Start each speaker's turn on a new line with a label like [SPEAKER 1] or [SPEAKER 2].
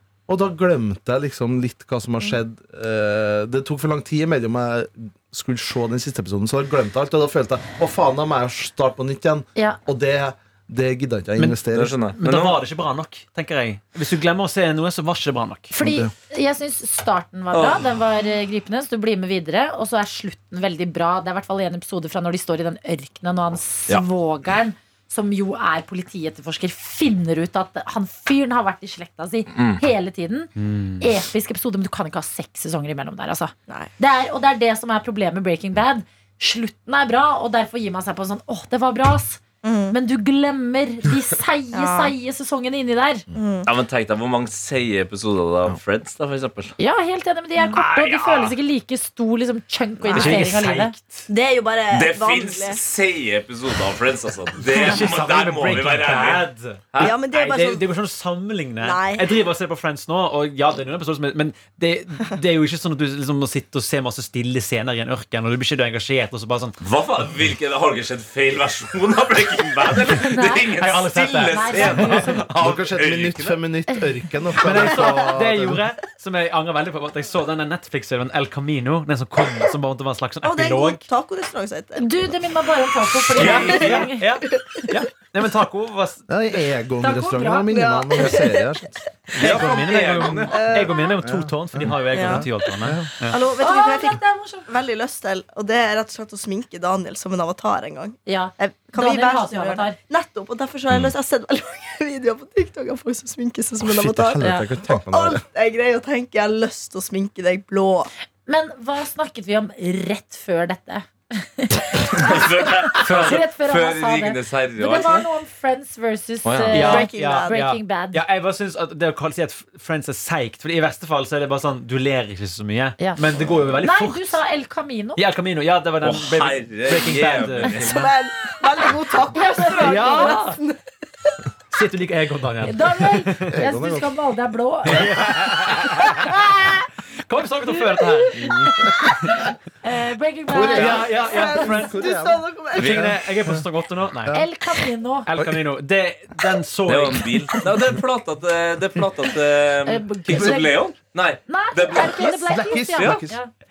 [SPEAKER 1] Og da glemte jeg liksom litt hva som har skjedd. Eh, Det tok for lang tid mellom jeg skulle se den siste episoden, så da glemte jeg alt. Og da følte jeg å faen, da må jeg starte på nytt igjen.
[SPEAKER 2] Ja.
[SPEAKER 1] Og det, det gidda ikke jeg
[SPEAKER 3] Men-
[SPEAKER 1] investere
[SPEAKER 4] Det
[SPEAKER 1] i.
[SPEAKER 4] sånn- skjønner jeg.
[SPEAKER 3] Men
[SPEAKER 4] Men
[SPEAKER 3] da
[SPEAKER 4] nå,
[SPEAKER 3] var det ikke bra nok, tenker jeg. Hvis du glemmer å se noe, så var det ikke bra nok.
[SPEAKER 2] Fordi jeg syns starten var bra.
[SPEAKER 4] Åh.
[SPEAKER 2] Den var eh, gripende, så du blir med videre. Og så er slutten veldig bra. Det er i hvert fall en episode fra når de står i den ørkenen, og han
[SPEAKER 4] Ja.
[SPEAKER 2] svogeren, som jo er politietterforsker, finner ut at han fyren har vært i slekta si
[SPEAKER 4] Mm.
[SPEAKER 2] hele tiden. Episk episode, men du kan ikke ha seks sesonger imellom der, altså.
[SPEAKER 5] Nei.
[SPEAKER 2] Det er, og det er det som er problemet med Breaking Bad. Slutten er bra, og derfor gir man seg på en sånn åh, det var bra, ass. Men du glemmer de seige,
[SPEAKER 5] Ja.
[SPEAKER 2] seige sesongene inni der.
[SPEAKER 4] ja, men tenk deg hvor mange seige episoder av Friends, da, for eksempel.
[SPEAKER 2] Ja, helt enig, men de er korte, og de føles ikke like stor liksom, chunk og
[SPEAKER 3] Det er
[SPEAKER 2] investering
[SPEAKER 3] ikke
[SPEAKER 2] av livet.
[SPEAKER 3] seigt.
[SPEAKER 5] Det er jo bare
[SPEAKER 4] Det fins
[SPEAKER 5] vanlig.
[SPEAKER 4] seige episoder av Friends, altså. Det,
[SPEAKER 3] Det er ikke
[SPEAKER 4] der
[SPEAKER 3] sammenlignet
[SPEAKER 4] må
[SPEAKER 3] med
[SPEAKER 4] vi
[SPEAKER 3] Breaking
[SPEAKER 4] være ærlige.
[SPEAKER 3] Bad.
[SPEAKER 4] Hæ?
[SPEAKER 5] Ja, men det er
[SPEAKER 3] Nei, det,
[SPEAKER 5] bare
[SPEAKER 3] det
[SPEAKER 5] sånn
[SPEAKER 3] er jo ikke sånn å sammenligne.
[SPEAKER 5] Nei.
[SPEAKER 3] Jeg driver og ser på Friends nå, og ja, det er noen episoder som er, men det, det er jo ikke sånn at du liksom må sitte og se masse stille scener i en ørken, og du blir ikke engasjert. Og så bare sånn
[SPEAKER 4] Hva faen? Hvilken, har dere sett feil versjon av Breaking Bad? Eller? Det er
[SPEAKER 3] Jeg
[SPEAKER 4] ingen
[SPEAKER 3] har aldri sett
[SPEAKER 4] stille
[SPEAKER 3] det.
[SPEAKER 2] Nei, det er
[SPEAKER 4] scene av
[SPEAKER 1] Dere har sett minutt
[SPEAKER 4] øykene.
[SPEAKER 1] for minutt ørken. Og
[SPEAKER 3] Men jeg så,
[SPEAKER 1] fra-
[SPEAKER 3] det jeg gjorde, som jeg angrer veldig på, var at jeg så denne Netflix-serien El Camino. Den som kom som bare var en slags sånn
[SPEAKER 5] Å, det er en god
[SPEAKER 3] epilog.
[SPEAKER 5] tacorestaurant som heter
[SPEAKER 2] Du, det minner meg bare om taco. Fordi
[SPEAKER 3] Ja, ja, ja. Nei, men taco var s-
[SPEAKER 1] Ja, Egon-restauranten
[SPEAKER 2] bra.
[SPEAKER 1] er minnemann om serier.
[SPEAKER 3] Jeg og mine jeg og- jeg og mine er jo to tårn, for de har jo jeg
[SPEAKER 5] Ja.
[SPEAKER 3] og tiårtårnet.
[SPEAKER 5] Hallo, vet du
[SPEAKER 2] Å,
[SPEAKER 5] hva jeg fikk
[SPEAKER 2] dette er morsomt.
[SPEAKER 5] veldig lyst til? Og det er rett og slett å sminke Daniel som en avatar en gang.
[SPEAKER 2] Ja.
[SPEAKER 5] Jeg-
[SPEAKER 2] Daniel
[SPEAKER 5] være
[SPEAKER 2] hater
[SPEAKER 5] så snill
[SPEAKER 2] jo
[SPEAKER 5] å gjøre det?
[SPEAKER 2] avatar.
[SPEAKER 5] Nettopp, og derfor så har jeg lyst Jeg har sett veldig mange videoer på TikTok av folk som sminker seg som en
[SPEAKER 1] Fytti
[SPEAKER 5] avatar.
[SPEAKER 1] helvete, jeg kan tenke meg det.
[SPEAKER 5] Alt jeg greier å tenke, jeg har lyst til å sminke deg blå.
[SPEAKER 2] Men hva snakket vi om rett før dette? Rett før
[SPEAKER 4] Før
[SPEAKER 2] han sa det.
[SPEAKER 4] Ringenes herre
[SPEAKER 2] Men
[SPEAKER 4] og
[SPEAKER 2] det
[SPEAKER 4] alt
[SPEAKER 2] var
[SPEAKER 4] sånt.
[SPEAKER 2] noe om Friends versus
[SPEAKER 4] Å, ja.
[SPEAKER 2] eh,
[SPEAKER 3] Ja,
[SPEAKER 2] Breaking,
[SPEAKER 3] ja,
[SPEAKER 2] Bad. Breaking Bad.
[SPEAKER 3] Ja, jeg bare synes at Det å kalle- si at Friends er seigt Fordi I verste fall så er det bare sånn du ler ikke så mye,
[SPEAKER 2] Ja.
[SPEAKER 3] men det går jo veldig
[SPEAKER 2] Nei,
[SPEAKER 3] fort.
[SPEAKER 2] du sa El Camino.
[SPEAKER 3] I El Camino, ja, det var den
[SPEAKER 4] Å,
[SPEAKER 3] Breaking-
[SPEAKER 4] herre
[SPEAKER 3] Breaking
[SPEAKER 4] jævlig.
[SPEAKER 3] Bad. eh.
[SPEAKER 5] Som er en veldig god tacorestaurant.
[SPEAKER 3] Ja! Si at du liker Egon, Daniel.
[SPEAKER 2] Daniel, jeg syns du skal male deg blå.
[SPEAKER 3] Hva har vi snakket om før dette her?
[SPEAKER 2] Eh, Breaking
[SPEAKER 1] Hvor er
[SPEAKER 2] Bad.
[SPEAKER 3] Ja, ja, ja, Friends.
[SPEAKER 1] Hvor
[SPEAKER 5] Du
[SPEAKER 1] er
[SPEAKER 5] sa
[SPEAKER 1] den?
[SPEAKER 5] noe om El
[SPEAKER 3] Tingene, jeg er på sesong åtte nå. Nei.
[SPEAKER 2] El Camino.
[SPEAKER 3] El Camino. Det, den så
[SPEAKER 4] Det var en
[SPEAKER 3] jeg.
[SPEAKER 4] bil. Nei, det er plata til, det er plata til
[SPEAKER 2] Eh,
[SPEAKER 4] um, Kings of
[SPEAKER 2] Black-
[SPEAKER 4] Leon. Nei.
[SPEAKER 2] Nei,
[SPEAKER 4] The
[SPEAKER 2] er det ikke The
[SPEAKER 4] Blacklist.
[SPEAKER 1] Blacklist,
[SPEAKER 2] Blacklist?
[SPEAKER 1] Blacklist.
[SPEAKER 2] Ja.